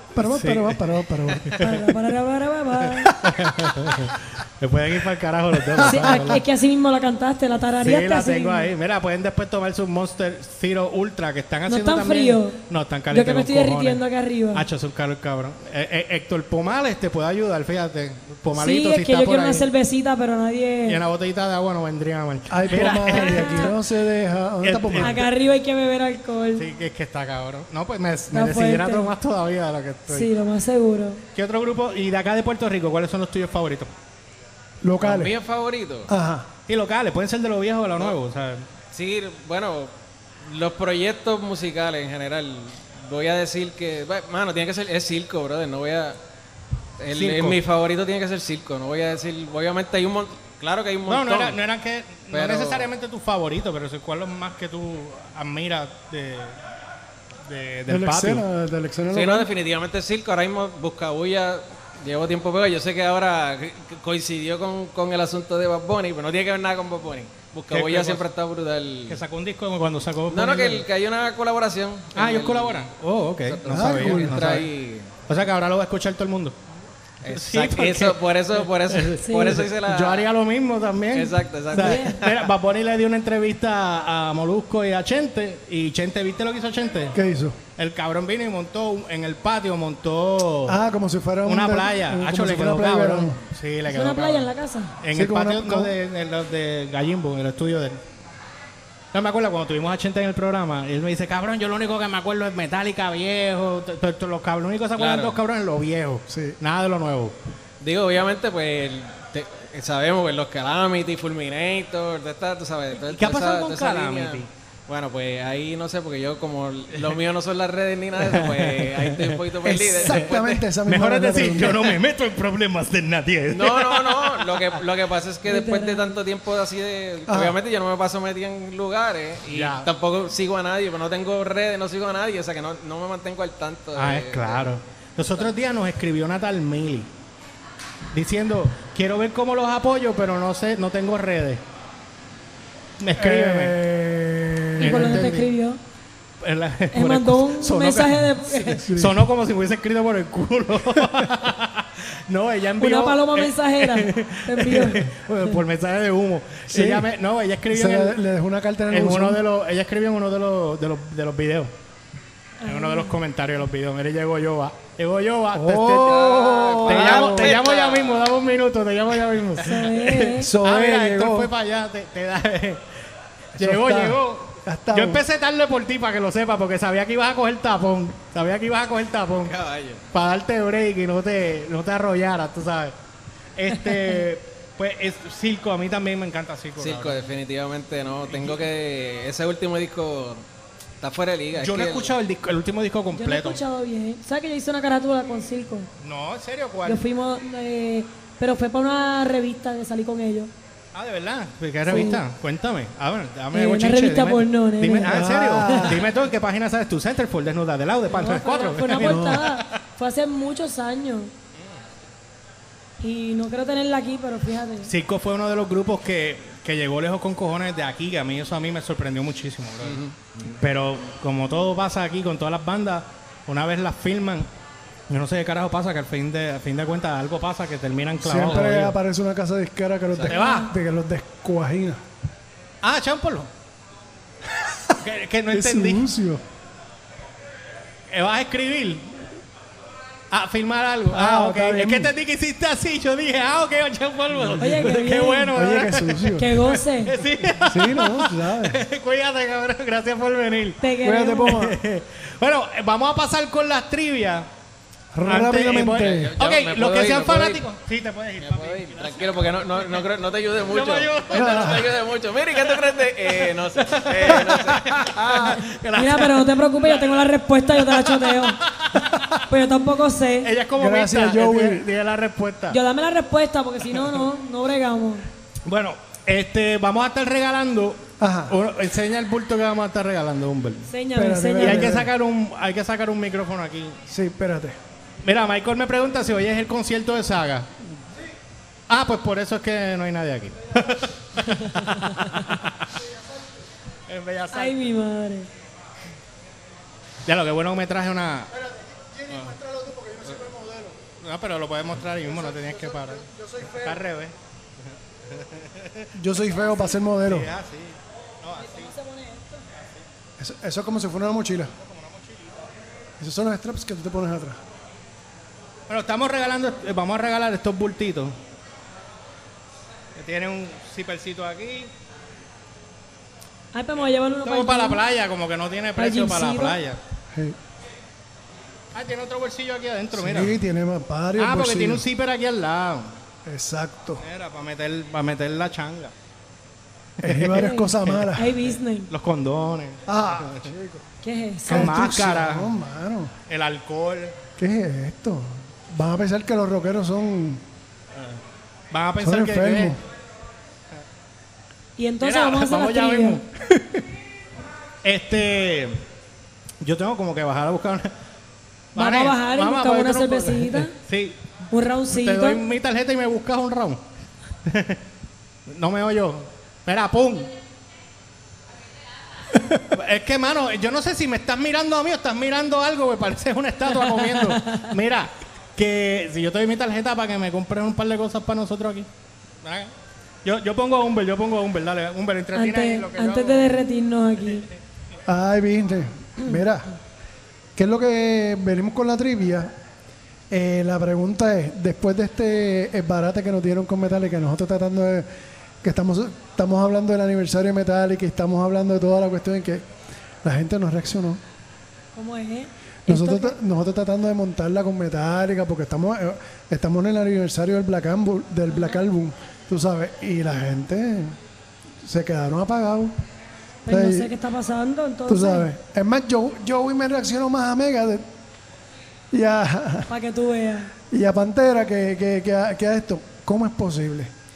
para, va, para, va, para, va, para, va. Para, para, para, para. carajo. Se pueden ir para el carajo los dos. Sí, a- es que así mismo la cantaste, la tarareaste Sí, la así tengo mismo. ahí. Mira, pueden después tomar sus Monster Zero Ultra que están haciendo están también. fríos? No, están Yo calientes. que me con estoy cojones. derritiendo acá arriba. Hacho, es un calor cabrón. Eh, eh, Héctor Pomales te puede ayudar, fíjate. Pomalito, Sí, es si está que por yo quiero ahí. una cervecita, pero Y nadie... una botellita de agua no vendría mal. Ay, Mira, comadre, aquí no se deja. ¿Dónde está Eh, Pomar? Acá arriba hay que beber alcohol. Sí, sí, es que está cabrón. No, pues me, me Está deshidrato fuerte. más todavía de lo que estoy. lo más seguro. ¿Qué otro grupo? Y de acá de Puerto Rico, ¿cuáles son los tuyos favoritos? Los Locales. míos favoritos. Ajá. Y locales, pueden ser de lo viejo o de lo nuevo, ¿sabes? Sí, bueno, los proyectos musicales en general. Voy a decir que, bueno, mano, tiene que ser es circo, brother. No voy a. El, Circo. el- mi favorito tiene que ser circo. No voy a decir. Obviamente hay un montón. Claro que hay No, un montón. no, era- no eran que. Pero- No necesariamente tu favorito, pero sí, ¿cuál es más que tú admiras de, de- De del la patio? escena, de la escena Sí, no, local. definitivamente circo. Ahora mismo Buscabulla llevo tiempo pegado. Yo sé que ahora c- coincidió con, con el asunto de Bad Bunny, pero no tiene que ver nada con Bad Bunny. ¿Qué- qué Buscabulla cosa? siempre está brutal. Que sacó un disco como cuando sacó. No, no, que, el- que hay una colaboración. Ah, ellos El- colaboran. Oh, ok. No Ah, sabía, cool. no Entra sabía. ahí. O sea que ahora lo va a escuchar todo el mundo. Exacto. porque- eso, por eso, por eso, Sí. por eso hice la. Yo haría lo mismo también. Exacto, exacto. O sea, mira, Bad Bunny le dio una entrevista a- a Molusco y a Chente. Y Chente, ¿viste lo que hizo Chente? ¿Qué hizo? El cabrón vino y montó un- en el patio, montó Ah, como si fuera un una de- playa. como Hacho, si le fuera quedó una playa de cabrón. verano. Sí, le ¿Es quedó una playa cabrón. en la casa? En Sí, el como una- patio no, como- de, en los de Gallimbo, en el estudio de él. No me acuerdo cuando tuvimos a Chente en el programa. Él me dice, cabrón, yo lo único que me acuerdo es Metallica viejo. t- t- t- Los cabrones, lo único que se acuerdan Claro. los cabrones es lo viejo. Sí. Nada de lo nuevo. Digo, obviamente, pues te- sabemos, pues los Calamity, Fulminator, de esta, tú sabes. de ¿Qué ha esa- pasado de con esa línea. Calamity? Bueno, pues ahí no sé, porque yo como los míos no son las redes ni nada de eso, pues ahí estoy un poquito perdido. Después de- Exactamente esa misma Mejor este es era la decir, pregunta. yo no me meto en problemas de nadie. No, no, no. Lo que, lo que pasa es que después de tanto tiempo así de. Obviamente yo no me paso metido en lugares y Ya. tampoco sigo a nadie, pero no tengo redes, no sigo a nadie, o sea que no, no me mantengo al tanto. de- Ah, es claro. Los otros días nos escribió Natal Mili diciendo, quiero ver cómo los apoyo, pero no sé, no tengo redes. Escríbeme. Eh, ¿Y por no dónde te entendí. escribió? En la- Él por mandó el- un sonó mensaje ca- de... Sí. Sonó como si hubiese escrito por el culo. no, ella envió. Una paloma eh, mensajera. Te envió. por mensaje de humo. Sí. Ella me- no, ella escribió Se en, le- el- le dejó una carta en el en buzón. uno de los. Ella escribió en uno de los, de los, de los videos. En uno de Ah. los comentarios de los videos. Mire, llegó yo va. Llegó yo va. Te- te- Oh, este, te, Ah, llamo, te puñeta. llamo ya mismo, dame un minuto, te llamo ya mismo. Eso es. Zoé ah, mira, Héctor llegó. fue para allá. Te, te da- llegó, está. llegó. Ya está. Yo empecé tarde por ti para que lo sepas, porque sabía que ibas a coger tapón. Sabía que ibas a coger tapón Caballo. para darte break y no te, no te arrollaras, tú sabes. Este, pues es circo, a mí también me encanta circo. Circo, cabrón. definitivamente no. Tengo que. Ese último disco está fuera de liga. es Yo no he que- escuchado el, disco- el último disco Yo no he completo. escuchado bien. ¿Sabes que yo hice una carátula con Circo? No, en serio, Yo ¿cuál? fuimos... eh, pero fue para una revista que salí con ellos. Ah, de verdad. ¿De ¿Qué revista? Cuéntame. A ver, dame Eh, una bochinche, revista dime- porno, nene. Dime, ah, en serio. Ah. Dime todo, ¿qué página sabes tú? Centerfold, desnuda, de lado, de pan, No, tres, fue una- cuatro. Fue una portada. Fue hace muchos años. Y no quiero tenerla aquí, pero fíjate. Circo fue uno de los grupos que, que llegó lejos con cojones de aquí, que a mí eso a mí me sorprendió muchísimo, brother. Pero como todo pasa aquí con todas las bandas, una vez las filman, yo no sé qué carajo pasa, que al fin de, al fin de cuentas algo pasa que terminan clavados. Siempre jodidos. aparece una casa disquera que los, ¿Te des- va? de que los descuajina. Ah, chámpolo. que, que no Es entendí. sucio. Eh, ¿Vas a escribir? A filmar algo. Ah, Ah, ok. está bien. Es que entendí que hiciste así. Yo dije, ah, ok, champolvo. Oye, qué bien. bueno, Oye, qué ¿verdad? sucio. Que goce. Sí. Sí, no, tú sabes. Cuídate, cabrón. Gracias por venir. Te Cuídate, queremos. Poma. bueno, eh, vamos a pasar con las trivias. Rápidamente. Antes, eh, Ya, ya, ok, me los puedo que ir, sean me puedo ir. fanáticos. Sí, te puedes ir. Ya papi. puedo ir, Tranquilo, porque no, no, no, creo- no te ayude mucho. me ayuda. Cuéntame, no te ayude mucho. Mira, ¿y ¿qué te crees? Eh, no sé. eh, no sé. Mira, pero no te preocupes, yo tengo la respuesta, yo te la choteo. Pero yo tampoco sé. Ella es como Gracias, mixta, Joey. eh, Dile, dile la respuesta. Yo dame la respuesta porque si no, no, no bregamos. Bueno, este, vamos a estar regalando. Ajá. Uno- enseña el bulto que vamos a estar regalando, Humbert. Enséñame, Espérate, Y hay enséñame. que sacar un, hay que sacar un micrófono aquí. Sí, espérate. Mira, Michael me pregunta si hoy es el concierto de Saga. Ah, pues por eso es que no hay nadie aquí. En Bellas Artes. Ay, mi madre. Ya lo que bueno que me traje una. Ah. No, pero lo puedes mostrar y mismo, no tenías que parar. Yo soy feo. Está al revés. Yo soy feo para ser modelo. Ah, sí. Eso, eso es como si fuera una mochila. Esos son los straps que tú te pones atrás. Bueno, estamos regalando, eh, vamos a regalar estos bultitos. Que tienen un zippercito aquí. Ay, pero me voy a llevar uno Pues Todo para la el gym. playa, como que no tiene Para el precio para la gymcito. playa. Sí. Ah, tiene otro bolsillo aquí adentro, mira. Sí, tiene más varios Ah, porque tiene un bolsillos. zipper aquí al lado. Exacto. Mira, para meter, para meter la changa. Hay varias cosas malas. Ay, business. Los condones, Ah, chico. ¿Qué es eso? Con Qué máscara. destrucción, mano. el alcohol. ¿Qué es esto? Van a pensar que los rockeros son, Van a son pensar que. enfermos. Y entonces Mira, vamos a hacer vamos las ya trivia. mismo. Este. Yo tengo como que bajar a buscar una. Vamos a Vané, bajar y vamos a buscar una poder- cervecita, Sí. un Te roundcito. doy mi tarjeta y me buscas un round. no me oyo. Espera, pum. es que, mano, yo no sé si me estás mirando a mí o estás mirando algo, me parece una estatua comiendo. Mira, que si yo te doy mi tarjeta para que me compres un par de cosas para nosotros aquí. Ven acá. Yo, yo pongo a Humber, yo pongo a Humber, dale, Humber, entretiene ahí Antes, lo que yo antes hago. de derretirnos aquí. Ay, viste. Mira, ¿qué es lo que venimos con la trivia? Eh, la pregunta es, después de este esbarate que nos dieron con Metallica, nosotros tratando de, que estamos, estamos hablando del aniversario de Metallica y estamos hablando de toda la cuestión en que la gente no reaccionó. ¿Cómo es? eh? Nosotros, Esto- tra- nosotros tratando de montarla con Metallica porque estamos, eh, estamos en el aniversario del Black, Album, del Black Album, tú sabes, y la gente se quedaron apagados. pues no Sí. sé qué está pasando, Tú entonces. sabes. Es más, yo, yo hoy me reacciono más a Megadeth y a, Para que tú veas. y a Pantera que, que- que a, que a esto. ¿Cómo es posible?